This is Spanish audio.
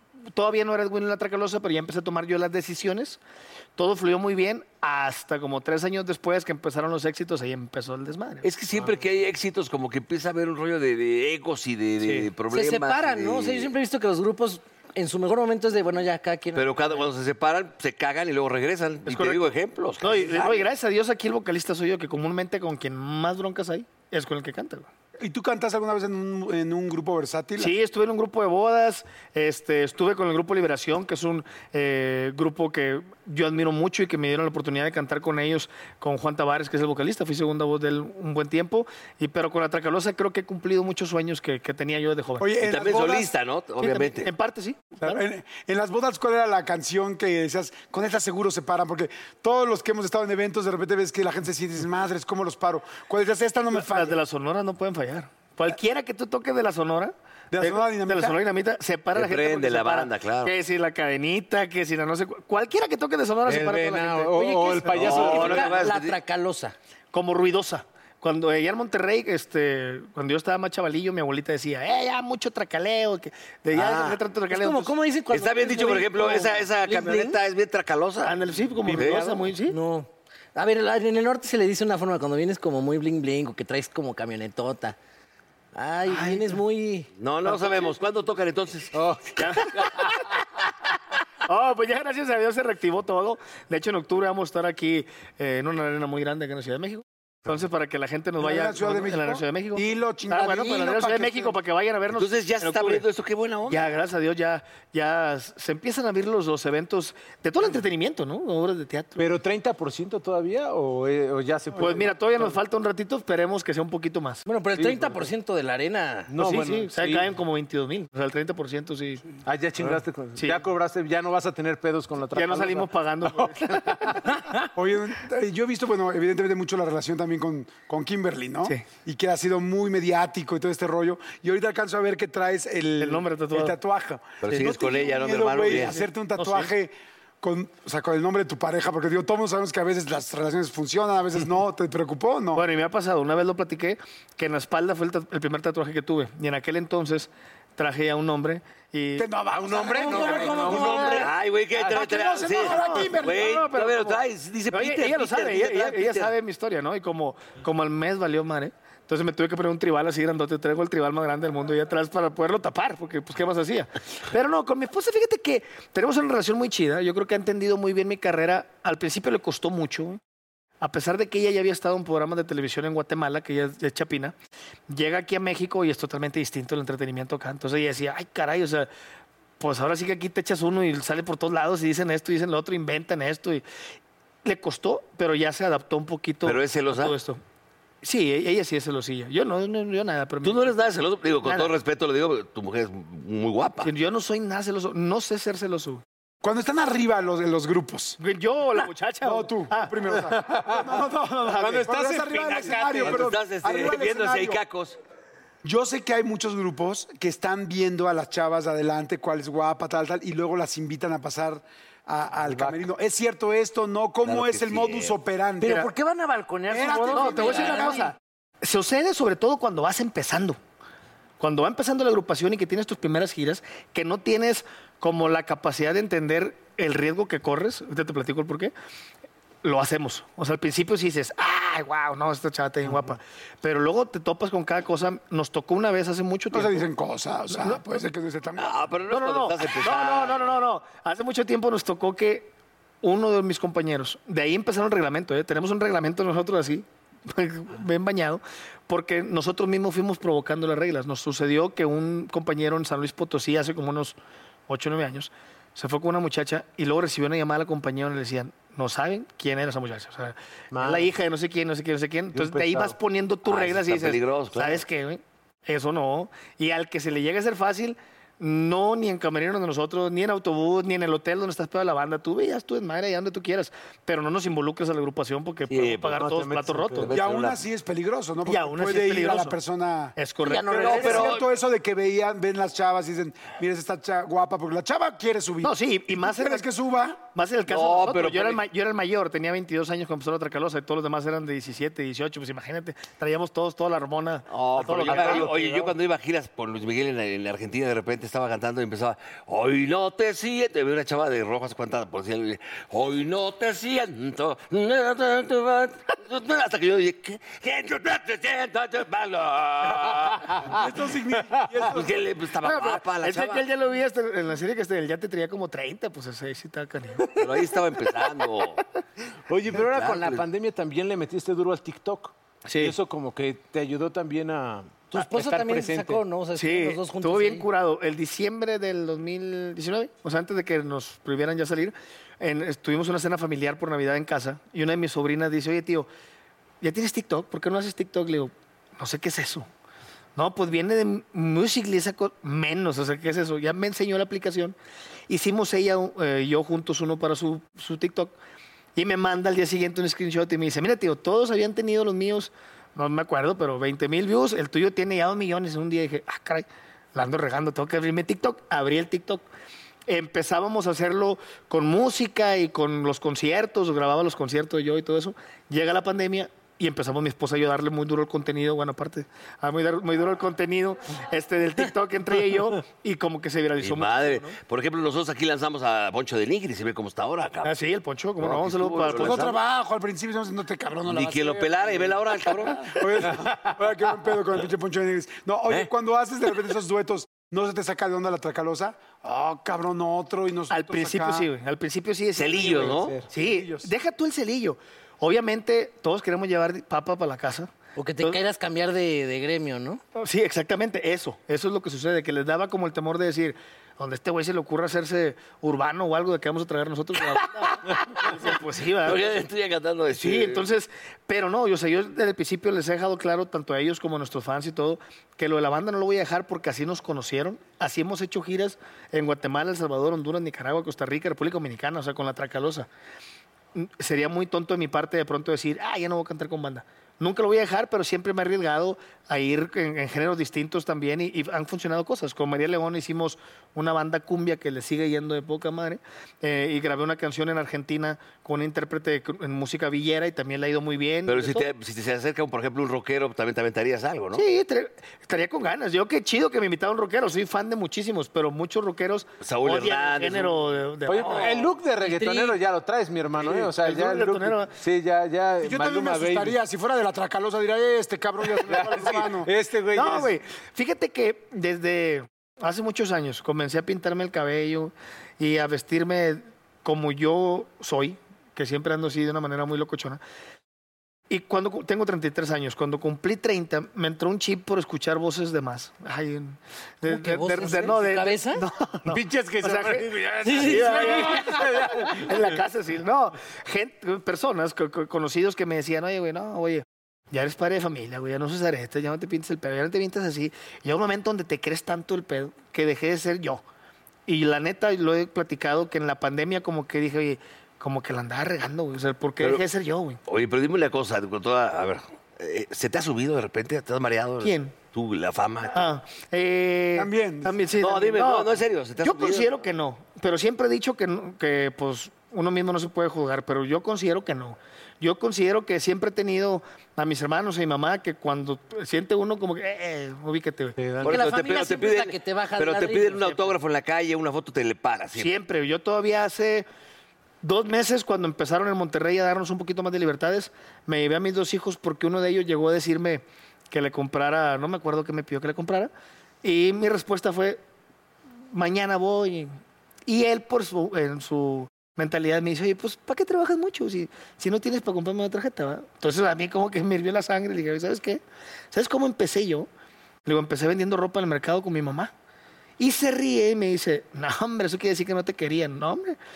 Todavía no era Edwin en la Tracalosa, pero ya empecé a tomar yo las decisiones. Todo fluyó muy bien hasta como tres años después que empezaron los éxitos, ahí empezó el desmadre. Es que siempre que hay éxitos, como que empieza a haber un rollo de, de egos y de, de problemas. Se separan, y ¿no? de- O sea, yo siempre he visto que los grupos en su mejor momento es de, bueno, ya cada quien. Pero cada, cuando se separan, se cagan y luego regresan. y te correcto. digo ejemplos. No, y, no, y gracias a Dios aquí el vocalista soy yo, que comúnmente con quien más broncas hay es con el que canta. güey. ¿Y tú cantaste alguna vez en un, en un grupo versátil? Sí, estuve en un grupo de bodas, este, estuve con el grupo Liberación, que es un eh, grupo que yo admiro mucho y que me dieron la oportunidad de cantar con ellos, con Juan Tavares, que es el vocalista, fui segunda voz de él un buen tiempo, y, pero con la Tracalosa creo que he cumplido muchos sueños que, que tenía yo de joven. Oye, Y en las también bodas- solista, ¿no? Sí, también, Obviamente. En parte sí. Claro, En, en las bodas, ¿cuál era la canción que decías, con esta seguro se paran? Porque todos los que hemos estado en eventos, de repente ves que la gente se siente y dices, madres, ¿cómo los paro? ¿Cuál decías, esta no me Las de falla? la Sonora no pueden fallar. Cualquiera que tú toques de la Sonora. eh, ¿De la Sonora de Dinamita? la Sonora Dinamita, se para Se la gente. porque prende se la para. banda, claro. Que si la cadenita, que si la no sé. cu- Cualquiera que toque de Sonora se El para. toda la venado, gente. o- Oye, o ¿qué el es- payaso. qué No, significa no te vayas a la decir- tracalosa. como ruidosa. Cuando eh, allá en Monterrey, este, cuando yo estaba más chavalillo, mi abuelita decía, eh, ya mucho tracaleo, que de ya Ah. se trata de Es tracaleo. como, Entonces, ¿cómo dicen cuando Está bien es dicho, por muy ejemplo, como esa, esa bling, bling? camioneta es bien tracalosa. ándale, sí, como Pimpeado. ruidosa, muy, sí. No. A ver, la- en el norte se le dice una forma, cuando vienes como muy bling bling o que traes como camionetota. Ay, vienes muy... No, no sabemos. ¿Cuándo tocan entonces? Oh, pues ya gracias a Dios se reactivó todo. De hecho, en octubre vamos a estar aquí eh, en una arena muy grande acá en la Ciudad de México. Entonces, para que la gente nos ¿En la vaya Arena Ciudad de en la Arena México? Ciudad de México. Dilo, Ah, chingada, bueno, para la dilo, Arena pa' Ciudad de que México, se- para que vayan a vernos. Entonces ya en se está octubre. abriendo esto. Qué buena onda. Ya, gracias a Dios, ya, ya se empiezan a abrir los, los eventos de todo el entretenimiento, ¿no? Obras de teatro. ¿Pero 30% todavía o, eh, o ya se puede? Pues mira, todavía nos falta un ratito, esperemos que sea un poquito más. Bueno, pero el 30% de la arena... No, Pues sí, bueno, sí, o sea, sí. caen como 22 mil, o sea, el 30% sí. Ah, ya chingaste. con- Sí. Ya cobraste, ya no vas a tener pedos con Ya la no tracalosa. salimos pagando. por eso. Oye, eh, yo he visto, bueno, evidentemente mucho la relación también con, con Kimberly, ¿no? Sí. Y que ha sido muy mediático y todo este rollo. Y ahorita alcanzo a ver que traes el, El nombre tatuado. el tatuaje. Pero sigues te con dio ella, ¿no, mi miedo, hermano? güey, Bien. hacerte un tatuaje con, o sea, con el nombre de tu pareja, porque digo, todos sabemos que a veces las relaciones funcionan, a veces no. ¿Te preocupó o no? bueno, y me ha pasado, una vez lo platiqué, que en la espalda fue el, ta- el primer tatuaje que tuve. Y en aquel entonces traje a un hombre y... Te- no, va, un hombre, no, güey, no, Un hombre. Ay, güey, Ah, que ¿para qué no se enoja la Kimberly? Güey, No, no, pero todavía lo como- traes. Dice No, ella- Peter. ella lo Peter, sabe, Peter, ella, ella- Peter. ella sabe mi historia, ¿no? Y como, como al mes valió madre, entonces me tuve que poner un tribal así grandote, traigo el tribal más grande del mundo y atrás para poderlo tapar, porque pues qué más hacía. Pero no, con mi esposa, fíjate que tenemos una relación muy chida, yo creo que ha entendido muy bien mi carrera, al principio le costó mucho, a pesar de que ella ya había estado en programas de televisión en Guatemala, que ella es- es chapina, llega aquí a México y es totalmente distinto el entretenimiento acá. Entonces ella decía, ay, caray, o sea, pues ahora sí que aquí te echas uno y sale por todos lados y dicen esto y dicen lo otro, inventan esto. Y... Le costó, pero ya se adaptó un poquito Pero es a celosa. todo esto. Sí, e- ella sí es celosilla. Yo no, no- yo nada. Pero Tú no eres nada celoso. Digo, con Nada. todo respeto, lo digo, tu mujer es muy guapa. Yo no soy nada celoso. No sé ser celoso. Cuando están arriba los de los grupos. ¿Yo o la muchacha? No, o- tú, Ah. primero. o sea, no, no, no, no, no. Cuando estás en arriba del Pinacate, escenario, Cuando pero estás este, viendo si hay cacos. Yo sé que hay muchos grupos que están viendo a las chavas de adelante, cuál es guapa, tal, tal, y luego las invitan a pasar a- al camerino. ¿Es cierto esto? ¿No? ¿Cómo Claro que es el sí modus es. operandi? Pero ¿por qué van a balconear su Espérate, boda? No, te voy a decir una cosa. Sucede sobre todo cuando vas empezando. Cuando va empezando la agrupación y que tienes tus primeras giras, que no tienes como la capacidad de entender el riesgo que corres, ahorita te platico el por qué, lo hacemos. O sea, al principio sí dices, ay, wow, no, esta chava está bien guapa. Pero luego te topas con cada cosa. Nos tocó una vez hace mucho No tiempo. se dicen cosas, o sea, puede ser que no esté tan... Ah, pero no, No, es no, cuando no. estás No, no, empezando. no, no, no. Hace mucho tiempo nos tocó que uno de mis compañeros, de ahí empezaron el reglamento, ¿eh? tenemos un reglamento nosotros así, bien bañado, porque nosotros mismos fuimos provocando las reglas. Nos sucedió que un compañero en San Luis Potosí hace como unos 8 o 9 años se fue con una muchacha y luego recibió una llamada a la compañera y le decían, no saben quién era esa muchacha. O sea, es la hija de no sé quién, no sé quién, no sé quién. Entonces de ahí vas poniendo tus Ah, eso reglas y está dices, peligroso, claro. ¿sabes qué? güey? Eso no. Y al que se le llegue a ser fácil, no ni en camerino de nosotros, ni en autobús, ni en el hotel donde estás pedo de la banda. Tú veías tú en madre allá donde tú quieras, pero no nos involucres a la agrupación porque Sí, podemos pues pagar no te todos metes platos en rotos. pedo. Y aún así es peligroso, ¿no? Y aún así puede es ir a la peligroso. persona... Es correcto. Ya no Pero, regresas. es cierto eso de que veían, ven las chavas y dicen, mira, esta cha- guapa, porque la chava quiere subir. No, sí, y más en ¿Quieres el- que suba? Más en el caso No, de nosotros. pero yo, era el, pone- ma- yo era el mayor, tenía 22 años cuando empezó la tracalosa y todos los demás eran de 17, 18. Pues imagínate, traíamos todos toda la hormona. No, a todo pero lo yo- que daba. yo- oye, yo cuando iba a giras por Luis Miguel en, en Argentina, de repente estaba cantando y empezaba, hoy no te siento, y había una chava de rojas cuantas, por decir, hoy no te siento, na, na, na, na", hasta que yo dije, ¿qué? ¿Qué? Yo no te siento, te malo". Esto significa... y esto- Pues que le- pues, estaba Bueno, pero guapa la es que chava, aquel ya lo vi hasta en la serie que este, ya te traía como 30, pues ese sí está canijo. pero ahí estaba empezando. Oye, pero ahora Claro, con la pues. pandemia también le metiste duro al TikTok. Sí. Y Eso como que te ayudó también a Tu a esposa estar también presente. sacó, ¿no? O sea, Ah, Sí, estuvieron los dos juntos estuvo bien ahí. curado. El diciembre del 2019, o sea, antes de que nos prohibieran ya salir, en- estuvimos una cena familiar por Navidad en casa y una de mis sobrinas dice, oye tío, ¿ya tienes TikTok? ¿Por qué no haces TikTok? Le digo, no sé qué es eso. No, pues viene de Musical.ly esa cosa. Menos, o sea, ¿qué es eso? Ya me enseñó la aplicación. Hicimos ella eh, y yo juntos uno para su, su TikTok. Y me manda al día siguiente un screenshot y me dice, mira, tío, todos habían tenido los míos, no me acuerdo, pero 20 mil views. El tuyo tiene ya dos millones en un día. Y dije, ah, caray, la ando regando, tengo que abrirme TikTok. Abrí el TikTok. Empezábamos a hacerlo con música y con los conciertos, grababa los conciertos yo y todo eso. Llega la pandemia y empezamos mi esposa y yo a darle muy duro el contenido, bueno, aparte, a muy, dar- muy duro el contenido este, del TikTok entre ella y yo y como que se Mi viralizó mucho, madre, ¿no? por ejemplo, nosotros aquí lanzamos a Poncho de Nigri, se ve cómo está ahora, Ah, cabrón. sí, el poncho, como No, no, un aquí saludo estuvo, para el lo Pues no poncho. trabajo, al principio estamos no te cabrón, no la Ni vas a que lo hacer". pelara y ve la hora, el cabrón. Oye, ahora qué buen pedo con el pinche Poncho de Nigris. No, oye, ¿Eh? cuando haces de repente esos duetos, ¿no se te saca de onda la tracalosa? Ah, cabrón, otro y nosotros Al principio acá. sí, güey. Al principio sí es Celillo, ¿no? Sí, deja tú el celillo. Obviamente, todos queremos llevar papa para la casa. O que te quieras cambiar de, de gremio, ¿no? Sí, exactamente, eso. Eso es lo que sucede, que les daba como el temor de decir, donde este güey se le ocurra hacerse urbano o algo de que vamos a traer nosotros. de la banda". Decía, pues sí, ¿verdad? Yo ya estoy cantando este, de Sí, entonces, pero no, yo sé, yo desde el principio les he dejado claro, tanto a ellos como a nuestros fans y todo, que lo de la banda no lo voy a dejar porque así nos conocieron, así hemos hecho giras en Guatemala, El Salvador, Honduras, Nicaragua, Costa Rica, República Dominicana, o sea, con la Tracalosa. Mm, Sería muy tonto de mi parte de pronto decir, ah, ya no voy a cantar con banda. Nunca lo voy a dejar, pero siempre me he arriesgado a ir en, en géneros distintos también y, y han funcionado cosas. Con María León hicimos una banda cumbia que le sigue yendo de poca madre eh, y grabé una canción en Argentina con un intérprete de cru- en música villera y también le ha ido muy bien. Pero De si todo. te, si te se acerca, por ejemplo, un rockero, también te aventarías algo, ¿no? Sí, tra- estaría con ganas. Yo qué chido que me invitaron rockeros. Soy fan de muchísimos, pero muchos rockeros Saúl odian el Hernández, género de, de- Oye, Oh. Este, el look de reggaetonero ya lo traes, mi hermano, ¿eh? O sea, el ya look el look. reggaetonero. Sí, ya, ya. Yo también me Maluma Baby. asustaría. Si fuera de la tracalosa, diría, este cabrón ya se me va el urbano. Este güey. ya No, es- güey. Fíjate que desde hace muchos años comencé a pintarme el cabello y a vestirme como yo soy, que siempre ando así de una manera muy locochona. Y cuando cu- tengo 33 años, cuando cumplí 30, me entró un chip por escuchar voces de más. Ay, en- de, ¿Cómo de- que de- voces de- en no, su de- de- cabeza? no, no. Pinches que O sea, se. que- Sí, sí, Sí, sí. sí. en la casa, sí. No, gente, personas, co- co- conocidos que me decían, oye, güey, no, oye, ya eres padre de familia, güey, ya no usas aretes, ya no te pintas el pelo, ya no te pintas así. Llega un momento donde te crees tanto el pedo que dejé de ser yo. Y y la neta, lo he platicado, que en la pandemia como que dije, oye, como que la andaba regando, güey. O sea, ¿por qué Pero- dejé de ser yo, güey? Oye, pero dime una cosa, con toda- a ver, eh, ¿se te ha subido de repente? ¿Te has mareado? ¿Quién? Tú, la fama. Ah, eh, También. También, sí. No, también. dime, no, no, en serio, ¿se te ha yo subido? considero que no, pero siempre he dicho que, no- que pues, uno mismo no se puede juzgar, pero yo considero que no. Yo considero que siempre he tenido a mis hermanos y a mi mamá que cuando siente uno como que, eh, eh, ubícate, güey. Porque la eso familia pero siempre es la que te baja Pero la te ritmo, piden un siempre. autógrafo en la calle, una foto, te le paras. siempre. Siempre. Yo todavía hace dos meses, cuando empezaron en Monterrey a darnos un poquito más de libertades, me llevé a mis dos hijos porque uno de ellos llegó a decirme que le comprara, no me acuerdo qué me pidió que le comprara, y mi respuesta fue, mañana voy. Y él, por su, en su mentalidad, me dice, oye, pues, ¿para qué trabajas mucho si, si no tienes para comprarme una tarjeta? va?". Entonces, a mí como que me hirvió la sangre. Le dije, ¿sabes qué? ¿Sabes cómo empecé yo? Le digo, empecé vendiendo ropa en el mercado con mi mamá. Y se ríe y me dice, no, hombre, eso quiere decir que no te querían. No, hombre.